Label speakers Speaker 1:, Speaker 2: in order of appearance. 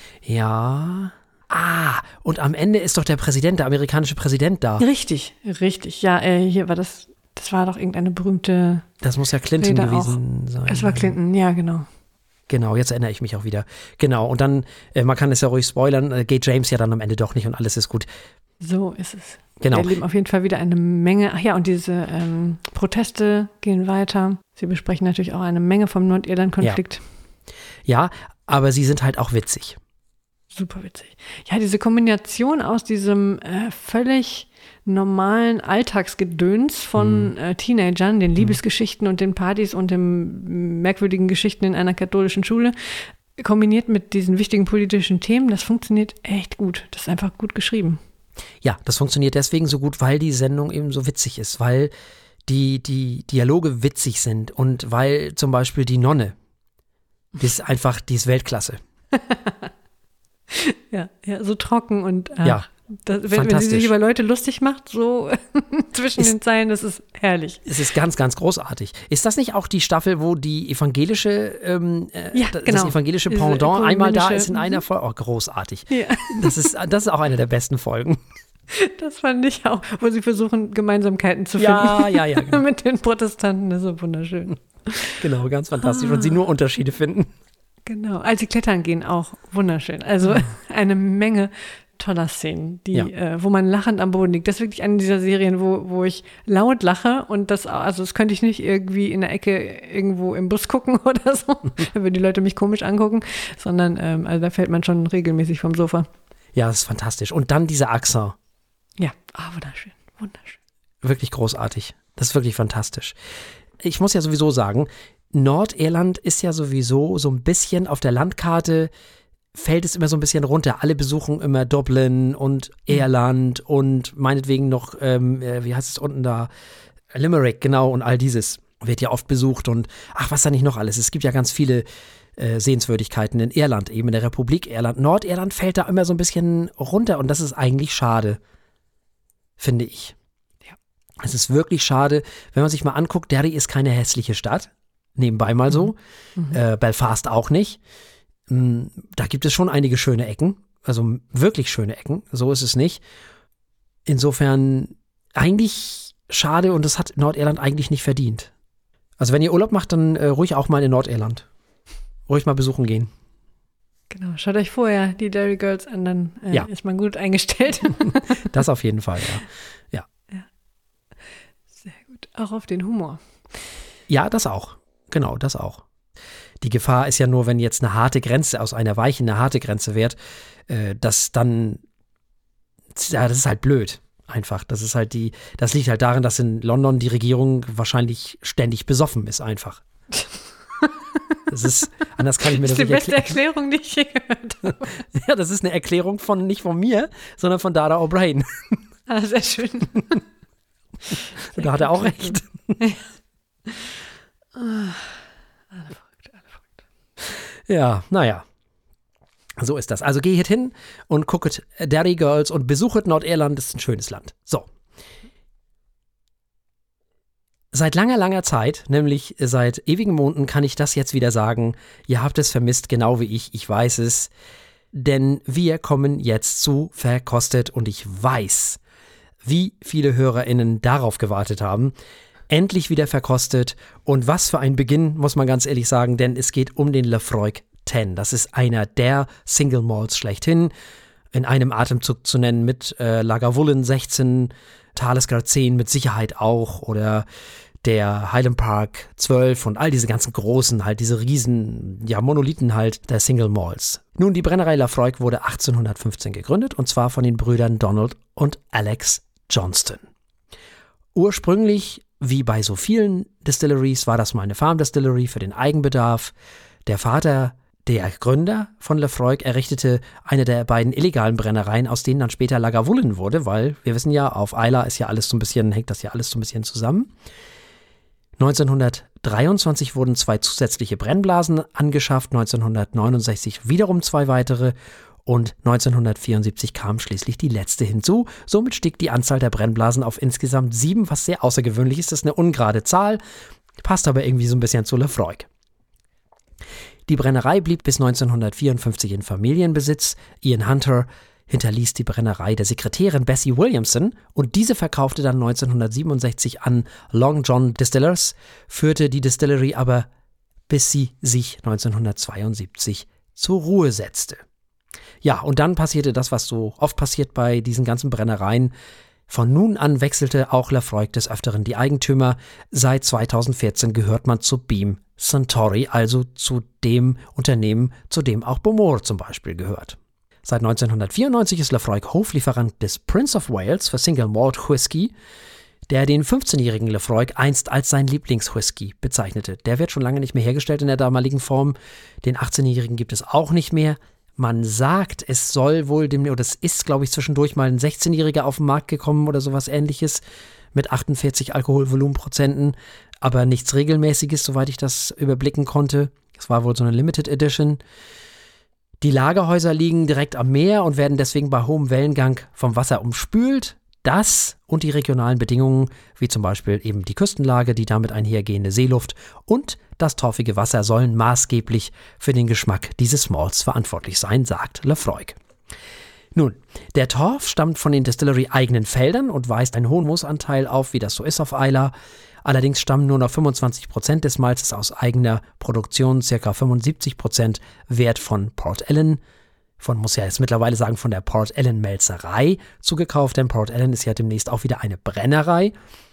Speaker 1: Ja. Ah, und am Ende ist doch der Präsident, der amerikanische Präsident da.
Speaker 2: Richtig, richtig. Ja, äh, hier war das das war doch irgendeine berühmte.
Speaker 1: Das muss ja Clinton Rede gewesen
Speaker 2: auch.
Speaker 1: sein.
Speaker 2: Es war Clinton, ja, genau.
Speaker 1: Genau, jetzt erinnere ich mich auch wieder. Genau, und dann, äh, man kann es ja ruhig spoilern, äh, geht James ja dann am Ende doch nicht und alles ist gut.
Speaker 2: So ist es.
Speaker 1: Genau.
Speaker 2: Wir erleben auf jeden Fall wieder eine Menge. Ach ja, und diese ähm, Proteste gehen weiter. Sie besprechen natürlich auch eine Menge vom Nordirland-Konflikt.
Speaker 1: Ja. ja, aber sie sind halt auch witzig.
Speaker 2: Super witzig. Ja, diese Kombination aus diesem äh, völlig normalen Alltagsgedöns von mhm. äh, Teenagern, den mhm. Liebesgeschichten und den Partys und den merkwürdigen Geschichten in einer katholischen Schule, kombiniert mit diesen wichtigen politischen Themen, das funktioniert echt gut. Das ist einfach gut geschrieben.
Speaker 1: Ja, das funktioniert deswegen so gut, weil die Sendung eben so witzig ist, weil die, die Dialoge witzig sind und weil zum Beispiel die Nonne, die ist einfach, die ist Weltklasse.
Speaker 2: ja, ja, so trocken und ach, ja. Das, wenn, wenn, sie sich über Leute lustig macht, so zwischen ist, den Zeilen, das ist herrlich.
Speaker 1: Es ist ganz, ganz großartig. Ist das nicht auch die Staffel, wo die evangelische, ähm,
Speaker 2: äh, ja,
Speaker 1: das
Speaker 2: genau.
Speaker 1: evangelische Pendant einmal da ist in einer Folge? Oh, großartig. Ja. Das, ist, das ist auch eine der besten Folgen.
Speaker 2: Das fand ich auch, wo sie versuchen, Gemeinsamkeiten zu finden.
Speaker 1: Ja, ja, ja. Genau.
Speaker 2: Mit den Protestanten, das ist so wunderschön.
Speaker 1: Genau, ganz fantastisch. Und sie nur Unterschiede finden.
Speaker 2: Genau, als sie klettern gehen, auch wunderschön. Also eine Menge toller Szenen, die, ja. äh, wo man lachend am Boden liegt. Das ist wirklich eine dieser Serien, wo, wo ich laut lache und das, also das könnte ich nicht irgendwie in der Ecke irgendwo im Bus gucken oder so, wenn würden die Leute mich komisch angucken, sondern ähm, also da fällt man schon regelmäßig vom Sofa.
Speaker 1: Ja, das ist fantastisch. Und dann dieser Achser.
Speaker 2: Ja, ah, wunderschön, wunderschön.
Speaker 1: Wirklich großartig. Das ist wirklich fantastisch. Ich muss ja sowieso sagen, Nordirland ist ja sowieso so ein bisschen auf der Landkarte fällt es immer so ein bisschen runter. Alle besuchen immer Dublin und Irland und meinetwegen noch, ähm, äh, wie heißt es unten da, Limerick, genau, und all dieses wird ja oft besucht und ach, was da nicht noch alles. Es gibt ja ganz viele äh, Sehenswürdigkeiten in Irland, eben in der Republik Irland. Nordirland fällt da immer so ein bisschen runter und das ist eigentlich schade, finde ich. Ja. Es ist wirklich schade, wenn man sich mal anguckt, Derry ist keine hässliche Stadt, nebenbei mal so. Mhm. mhm. Äh, Belfast auch nicht. Hm, da gibt es schon einige schöne Ecken, also wirklich schöne Ecken, so ist es nicht. Insofern eigentlich schade und das hat Nordirland eigentlich nicht verdient. Also wenn ihr Urlaub macht, dann äh, ruhig auch mal in Nordirland. Ruhig mal besuchen gehen.
Speaker 2: Genau, schaut euch vorher die Dairy Girls an, dann äh, ja. ist man gut eingestellt.
Speaker 1: das auf jeden Fall, ja. ja. ja.
Speaker 2: Sehr gut. Auch auf den Humor.
Speaker 1: Ja, das auch. Genau, das auch. Die Gefahr ist ja nur, wenn jetzt eine harte Grenze aus einer weichen eine harte Grenze wird, äh, dass dann, ja, das ist halt blöd. Einfach. Das ist halt die, das liegt halt daran, dass in London die Regierung wahrscheinlich ständig besoffen ist, einfach. Das ist, anders kann ich mir das,
Speaker 2: nicht erklären. Das ist die beste Erklärung, die ich je gehört
Speaker 1: habe. Ja, das ist eine Erklärung von, nicht von mir, sondern von Dada O'Brien.
Speaker 2: Ah, sehr schön.
Speaker 1: Und da hat er auch recht. Ja. Ja, naja. So ist das. Also geht hin und guckt Derry Girls und besucht Nordirland. Das ist ein schönes Land. So. Seit langer, langer Zeit, nämlich seit ewigen Monaten, kann ich das jetzt wieder sagen. Ihr habt es vermisst, genau wie ich. Ich weiß es. Denn wir kommen jetzt zu verkostet und ich weiß, wie viele HörerInnen darauf gewartet haben endlich wieder verkostet. Und was für ein Beginn, muss man ganz ehrlich sagen, denn es geht um den Lefroy 10. Das ist einer der Single Malls schlechthin. In einem Atemzug zu nennen mit äh, Lagavulin 16, Talisker 10 mit Sicherheit auch oder der Highland Park 12 und all diese ganzen großen, halt diese riesen, ja, Monolithen halt der Single Malls. Nun, die Brennerei Lafroig wurde 1815 gegründet und zwar von den Brüdern Donald und Alex Johnston. Ursprünglich wie bei so vielen Distilleries war das mal eine Farm Distillery für den Eigenbedarf. Der Vater, der Gründer von Lefroy, errichtete eine der beiden illegalen Brennereien, aus denen dann später Lagavulin wurde, weil wir wissen ja, auf Isla ist ja alles so ein bisschen, hängt das ja alles so ein bisschen zusammen. 1923 wurden zwei zusätzliche Brennblasen angeschafft, 1969 wiederum zwei weitere und 1974 kam schließlich die letzte hinzu. Somit stieg die Anzahl der Brennblasen auf insgesamt sieben, was sehr außergewöhnlich ist. Das ist eine ungerade Zahl, passt aber irgendwie so ein bisschen zu Lefroy. Die Brennerei blieb bis 1954 in Familienbesitz. Ian Hunter hinterließ die Brennerei der Sekretärin Bessie Williamson und diese verkaufte dann 1967 an Long John Distillers, führte die Distillery aber bis sie sich 1972 zur Ruhe setzte. Ja, und dann passierte das, was so oft passiert bei diesen ganzen Brennereien. Von nun an wechselte auch Lafroig des Öfteren die Eigentümer. Seit 2014 gehört man zu Beam Centauri, also zu dem Unternehmen, zu dem auch Beaumont zum Beispiel gehört. Seit 1994 ist Lafroig Hoflieferant des Prince of Wales für Single Malt Whisky, der den 15-jährigen Lefroy einst als sein Lieblingswhisky bezeichnete. Der wird schon lange nicht mehr hergestellt in der damaligen Form. Den 18-jährigen gibt es auch nicht mehr. Man sagt, es soll wohl dem, oder es ist, glaube ich, zwischendurch mal ein 16-Jähriger auf den Markt gekommen oder sowas ähnliches mit 48 Alkoholvolumenprozenten, aber nichts Regelmäßiges, soweit ich das überblicken konnte. Es war wohl so eine Limited Edition. Die Lagerhäuser liegen direkt am Meer und werden deswegen bei hohem Wellengang vom Wasser umspült. Das und die regionalen Bedingungen, wie zum Beispiel eben die Küstenlage, die damit einhergehende Seeluft und das torfige Wasser sollen maßgeblich für den Geschmack dieses Malts verantwortlich sein, sagt Lefroy. Nun, der Torf stammt von den Distillery eigenen Feldern und weist einen hohen Moosanteil auf, wie das so ist auf Isla. Allerdings stammen nur noch 25 Prozent des Malzes aus eigener Produktion, circa 75 Prozent Wert von Port Ellen von, muss ja jetzt mittlerweile sagen, von der Port Ellen Melzerei zugekauft, denn Port Ellen ist ja demnächst auch wieder eine Brennerei.